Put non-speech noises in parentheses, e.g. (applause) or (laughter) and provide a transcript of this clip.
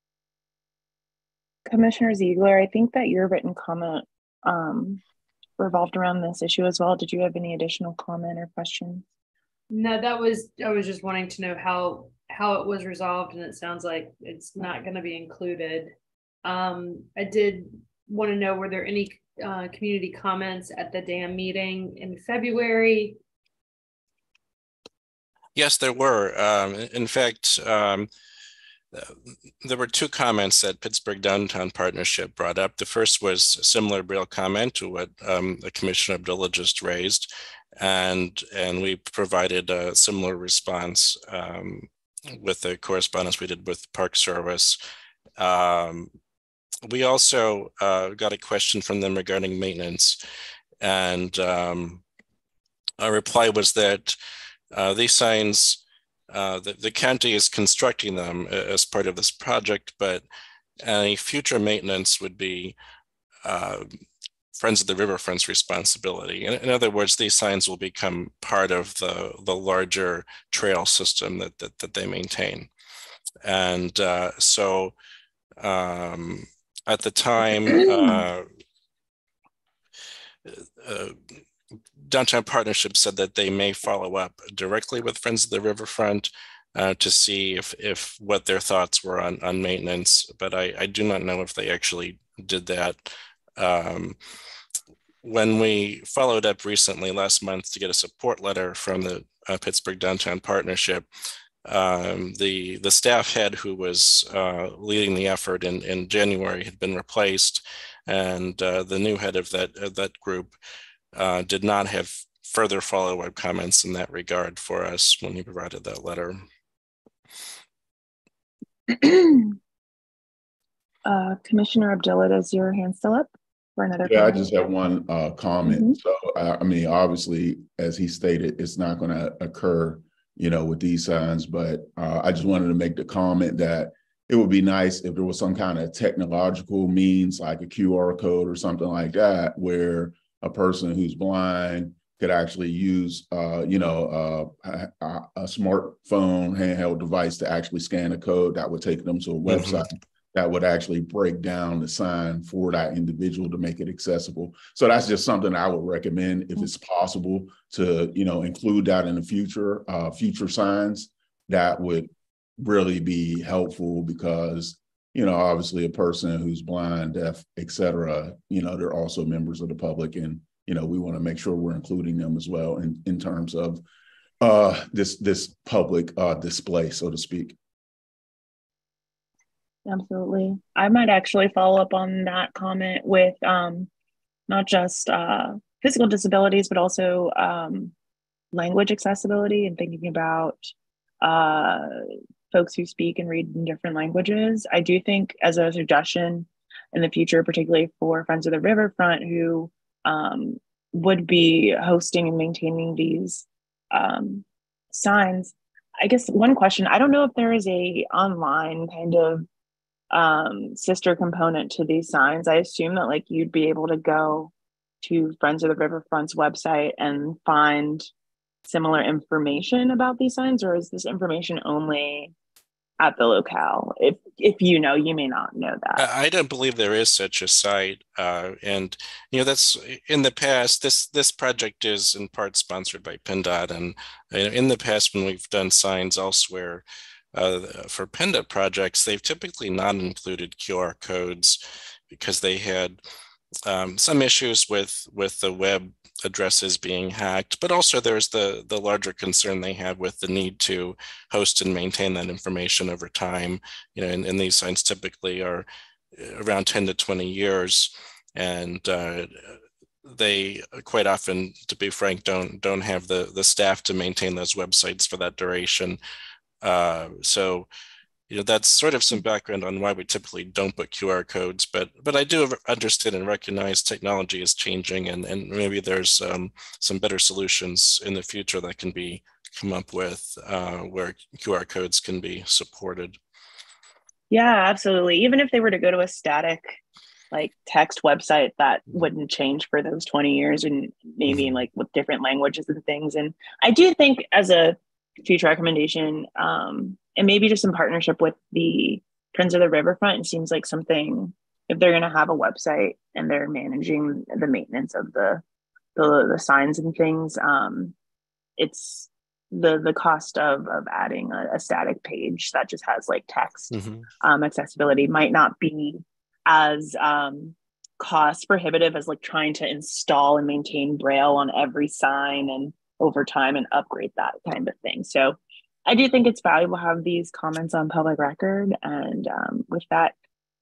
Commissioner Ziegler, I think that your written comment um, revolved around this issue as well. Did you have any additional comment or questions? No, that was I was just wanting to know how how it was resolved, and it sounds like it's not going to be included. Um, I did want to know were there any uh, community comments at the DAM meeting in February? Yes, there were. Um, in fact, um, there were two comments that Pittsburgh Downtown Partnership brought up. The first was a similar real comment to what um, the Commissioner Abdullah just raised, and and we provided a similar response um, with the correspondence we did with Park Service. Um, we also uh, got a question from them regarding maintenance, and um, our reply was that uh, these signs, uh, the, the county is constructing them as part of this project, but any future maintenance would be uh, Friends of the Riverfront's responsibility. In, in, other words, these signs will become part of the, the larger trail system that, that, that they maintain. And uh, so um, at the time, (clears throat) uh, uh, Downtown Partnership said that they may follow up directly with Friends of the Riverfront uh, to see if if what their thoughts were on on maintenance. But I, I do not know if they actually did that. Um, when we followed up recently last month to get a support letter from the uh, Pittsburgh Downtown Partnership, um, the the staff head who was uh, leading the effort in, in January had been replaced, and uh, the new head of that of that group uh, did not have further follow up comments in that regard for us when he provided that letter. (clears throat) Uh, Commissioner Abdullah, does your hand still up for another? Yeah, comment? I just have one uh, comment. Mm -hmm. So, I mean, obviously, as he stated, it's not going to occur you know, with these signs. But uh, I just wanted to make the comment that it would be nice if there was some kind of technological means like a QR code or something like that, where a person who's blind could actually use, uh, you know, uh, a, a, smartphone handheld device to actually scan a code that would take them to a mm-hmm. website. Mm-hmm that would actually break down the sign for that individual to make it accessible. So that's just something I would recommend if it's possible to, you know, include that in the future, uh, future signs. That would really be helpful because, you know, obviously a person who's blind, deaf, etc. you know, they're also members of the public, and you know, we want to make sure we're including them as well in in terms of uh, this this public uh, display, so to speak. Absolutely. I might actually follow up on that comment with um, not just uh, physical disabilities, but also um, language accessibility and thinking about uh, folks who speak and read in different languages. I do think, as a suggestion in the future, particularly for Friends of the Riverfront who um, would be hosting and maintaining these um, signs, I guess one question I don't know if there is a online kind of um, sister component to these signs. I assume that like you'd be able to go to Friends of the Riverfront's website and find similar information about these signs, or is this information only at the locale? If if you know, you may not know that. I don't believe there is such a site, uh, and you know that's in the past. This this project is in part sponsored by PennDOT, and in the past when we've done signs elsewhere uh, for PennDOT projects, they've typically not included QR codes because they had um, some issues with with the web addresses being hacked, but also there's the the larger concern they have with the need to host and maintain that information over time. You know, and, and these signs typically are uh, around 10 to 20 years, and uh, they quite often, to be frank, don't don't have the the staff to maintain those websites for that duration. Uh, so, you know, that's sort of some background on why we typically don't put QR codes, but but I do understand and recognize technology is changing, and and maybe there's um, some better solutions in the future that can be come up with uh, where QR codes can be supported. Yeah, absolutely. Even if they were to go to a static like text website that wouldn't change for those 20 years and maybe mm-hmm. like with different languages and things and i do think as a future recommendation um, and maybe just in partnership with the Friends of the Riverfront. It seems like something if they're going to have a website and they're managing the maintenance of the the, the signs and things. Um, it's the the cost of of adding a, a static page that just has like text Mhm. um, accessibility might not be as um, cost prohibitive as like trying to install and maintain braille on every sign and over time and upgrade that kind of thing so i do think it's valuable to have these comments on public record and um, with that